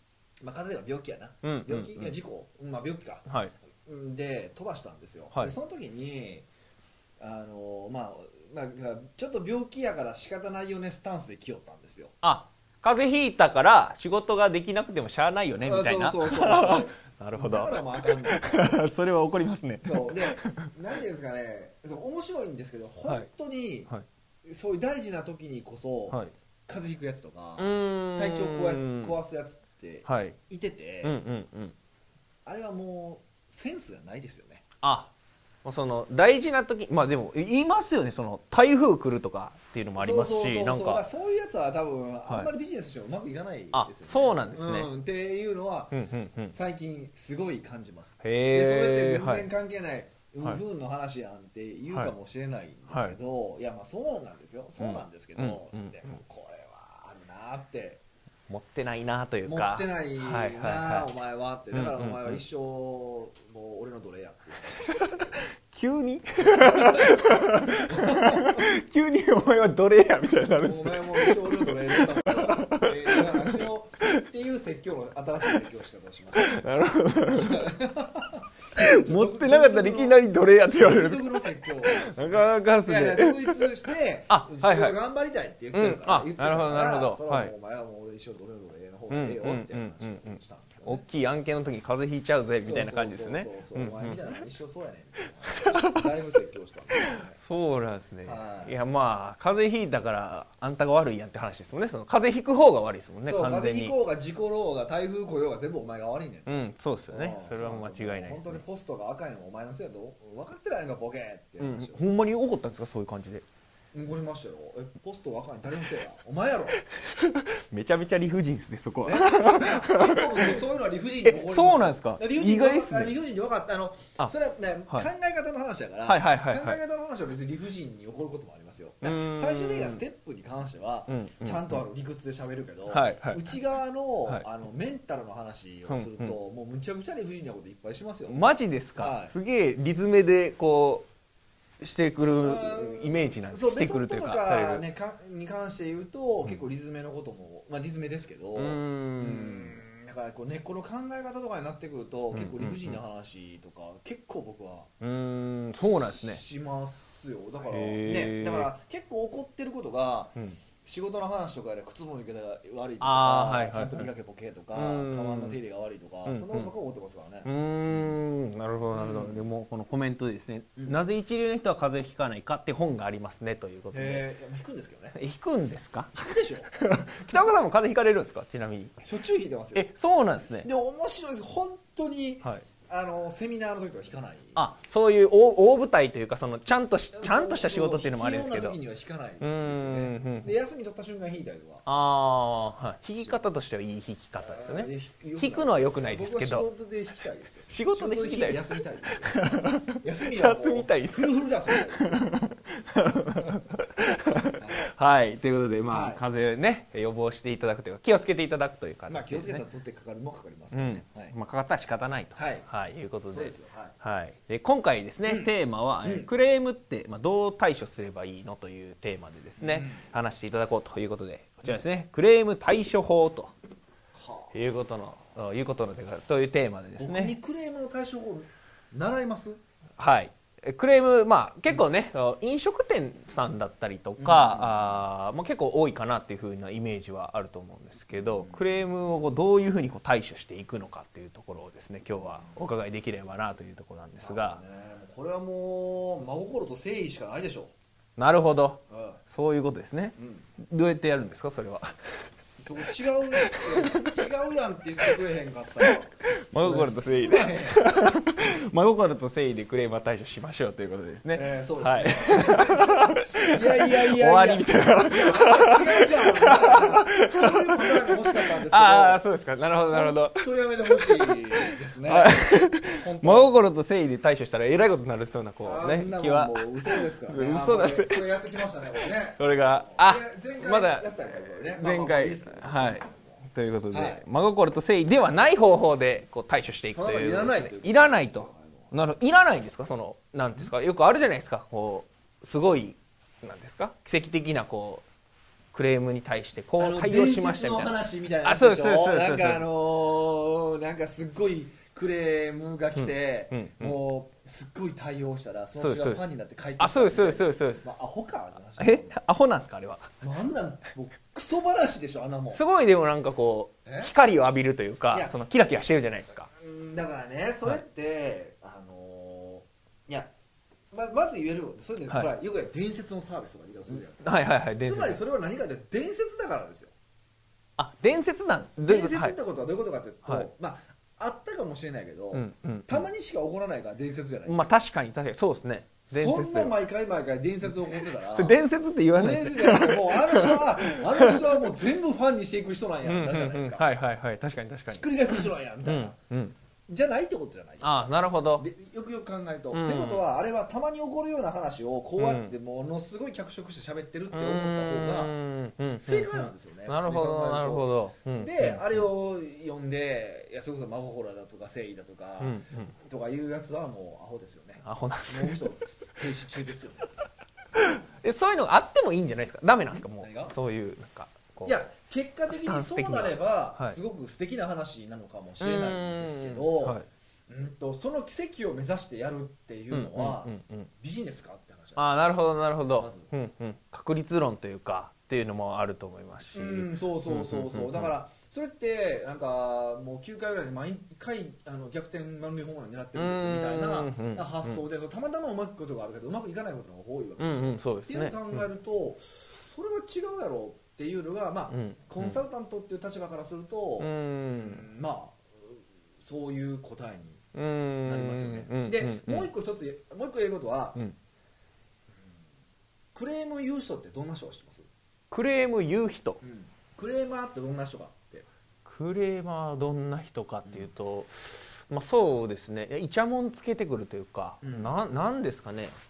まあ、風邪が病気やな、うん病気、うんいや事故、まあ、病気か、はいで飛ばしたんですよ、はいでその時にあの、まあ、なんかちょっと病気やから仕方ないよねスタンスで来よったんですよあ風邪ひいたから仕事ができなくてもしゃあないよねみたいなあそうそうそうな なるほだ どからもうあかんねんそれは怒りますねそうで何ていうんですかねそう面白いんですけど本当に、はいそういう大事な時にこそ、はい風邪ひくやつとかうーん体調壊す壊すやつってはいいてて、うんうんうんあれはもうセンスがないですよねあもうその大事な時まあでも言いますよねその台風来るとかっていうのもありますそうそうそうしそうなんまあかそういうやつは多分いあんまりビジネスしてもうまくいかないですよね、あそうなんですねんっていうのはうんうんうん最近すごい感じます、へでそれえって全然関係ない、はいうんふんの話やんって言うかもしれないんですけど、い、やまあそうなんですよそうなんですけど、うんうんでもこれはあるなって持ってないなという持かってないな、はいはいはおい、前はってだからうんおうんうん前は一生もう俺の奴隷やって急に 急にお前は奴隷やみたいになるんですおね前もう一生俺の奴隷だったからっていう話をっていう説教の新しい説教の仕方をしました なるほ ど持ってなかったらいきなり奴隷やって言われ 独る特の説教なかなかですいやいやね独立してあ自はい分はいが頑張りたいって言ってるから、うんあ言ってるかなるらほどなるほどそれはもはいうお前はもう俺一生どれどれの方がええよっていう話をしたんですよ、大ねきい案件の時に風邪ひいちゃうぜみたいな感じですねそうそううそんううそうお前みんたいなの一生そうやねんみたいな話だいぶ説教したんですよねそうなんですねはいいやまあ風邪ひいたからあんたが悪いやんって話ですもんねその風邪ひく方が悪いですもんねそう完風全邪にひこうが事故ろうが台風来ようが全部お前が悪いねんうんそうですよねうそんれは間違いないそうそですう本当にねポストが赤いのもお前のせいだと分かってないのかボケってうん話を、ほんまに怒ったんですかそういう感じで怒りましたよえポストが赤いの誰のせいだお前やろめちゃめちゃ理不尽ですねそこはそういうのは理不尽に怒りまえすそうなんですか理不尽意に外っすね理不尽に分かったあのあそれはね、はい考え方の話だから、はいはいはいはい考え方の話は別に理不尽に起こることもありますようーん最終的なステップに関しては、うんちゃんとあの理屈で喋るけど、はいはい内側の,、はいあのメンタルの話をすると、うんもうむちゃくちゃ理不尽なこといっぱいしますよ、マジですか、はいすげえリズムでこうしてくるあーイメージなんですそうしメてソくッるとドいうとかされか,、る、ね、かに関して言うと、結構リズメのことも、まあ、リズメですけどうーうんんだからこう根っこの考え方とかになってくると、ん結構理不尽な話とか、結構僕はうーんそうなんですねしますよだからへーねだから結構怒ってることがうん仕事の話とかで靴も抜けたら悪いとか、あーはいはいちゃんと磨けボケとか、うんカバンの手入れが悪いとか、うんそんなことばっかり怒ってますからね、うーんなるほどなるほど、うんでもこのコメントでですね、うんなぜ一流の人は風邪ひかないかって本がありますねということでへえ引くんですけどねえひくんですか 引くでしょ北岡さんも風邪ひかれるんですかちなみにしょっちゅう引いてますよえそうなんですねでも面白いです本当に、はいあのセミナーの時とか引かないあそういう大大舞台というかそのちゃんとしちゃんとした仕事っていうのもあるんですけど必要な時には引かないですようんうんうねんで休み取った瞬間引いたりとかああ、はい、弾き方としてはいい弾き方ですよね。ね引くのは良くないですけど僕は仕事で引きたいですよ仕事で引きたいです仕事で引いて 休みたいですよ休みはもう休みたいですフルフルで遊びたいですよはい、ということで、まあ、はい風邪ね、予防していただくというか、気をつけていただくという感まあじ気でをすつね。けたら取ってかかるもかかりますうからねん、はいまあ、かかったら仕方ないと、はいはい、いうことそうでです。よはいはい、で今回ですね、うんテーマは、えーうんクレームって、まあ、どう対処すればいいのというテーマでですね、話していただこうということでこちらですね、クレーム対処法とはあいうことのあいうことのというかというテーマでです僕ねにクレームの対処法習いますはいえクレーム、まあ、結構ね、あの飲食店さんだったりとか、あーまあ、結構多いかなっていうふうなイメージはあると思うんですけど、クレームをこうどういうふうにこう対処していくのかっていうところをですね今日はお伺いできればなというところなんですが、ねこれはもう真心と誠意しかないでしょなるほどう、うんそういうことですねうんどうやってやるんですかそれはそこ違うねって違うやんって言ってくれへんかったら真心と誠意でで、 真心と誠意でクレームは対処しましょうということですね、えーそうですねはい、いやいやいやい終やわりみたいなや違うじゃんそれでも答えが欲しかったんですけどああそうですかなるほどなるほど本当にやめてほしいですねはい本当真心と誠意で対処したらえらいことになりそうなこうあねんなも気んはもう嘘ですからね嘘だしあーこれこれやってきましたねこれねそれがあで前回まだやったんやけどねまあ前まあまあいい回ですけどはいということで、はい真心と誠意ではない方法でこう対処していくそんとなのいういらないということですいらないとなるほどいらないんですかそのなんていうんですかよくあるじゃないですかこうすごいなんですか奇跡的なこうクレームに対してこあうの対応しましたみ伝たい説なの話みたいなあやつでしょそうですそうですそうなんですかあのーなんかすっごいクレームが来て、うんうんうんもうすっごい対応したらその人そうがですファンになって帰ってきたあそうですそうですそうですそうですまあ、アホかあの話えアホなんですかあれはなんなんもうクソ話でしょあんなもんすごいでもなんかこうえ光を浴びるといういかやそのキラキラしてるじゃないですかうんだからねそれって、あのーいやままず言えるもんそういうの、はいほらよくや伝説のサービスとか言い方するじゃないですか、はいはいはい伝つまり説それは何かって伝説だからですよあ伝説なん伝説はっいてことはどういうことかっていうと、はいまああったかもしれないけど、うんうんたまにしか起こらないから伝説じゃない、まあ確かに確かにそうですね伝そ説んな毎回毎回伝説起こってたらそれ伝説って言わない伝です説じゃなくてもうあの人はあの人はもう全部ファンにしていく人なんやうんうんなるじゃないでうすんか、はいはいはい確かに確かひにっくり返す人なんやみうたいな、んうんじゃないってことじゃないああなるほどでよくよく考えると、うんってことはあれはたまに起こるような話をこうやってものすごい脚色して喋ってるってう思った方が、んうん正解なんですよねなるほ普通に考えどるとなるほどうんで、うんあれを読んでいやそれこそ真心だとか誠意だとか、うんうんとかいうやつはもうアホですよねアホなんです脳みそ停止中 ですよねえそういうのがあってもいいんじゃないですかダメなんですかも何うがそういうなんかこういや結果的スタにンスそ的うになれば、はいすごく素敵な話なのかもしうんれないんですけどはいうんとその奇跡を目指してやるっていうのは、うんうんうんうんビジネスかって話ああなるほどなるほまどずうんうん確率論というかっていうのもあると思いますしうん、そうそうそうそう,、うんうんうんうんだからそれってなんかもう9回ぐらいで毎回あの逆転満塁ホームラン狙ってるんですよみたいなうんうんうん発想で、たまたまうまくいくことがあるけどうまくいかないことが多いわけうでんうんそうですすよ、ねっていうのを考えると、それは違うやろっていうのが、まあうんコンサルタントっていう立場からすると、うんうんまあそういう答えにうんなりますよね、うんで、んもう一個一つもう一個言えることは、うんクレーム言う人ってどんな人がしてます、クレーム言う人クレーマーってどんな人がってクレーマーはどんな人かっていうと、まあ、そうですねいやイチャモンつけてくるというか、うんななんですかね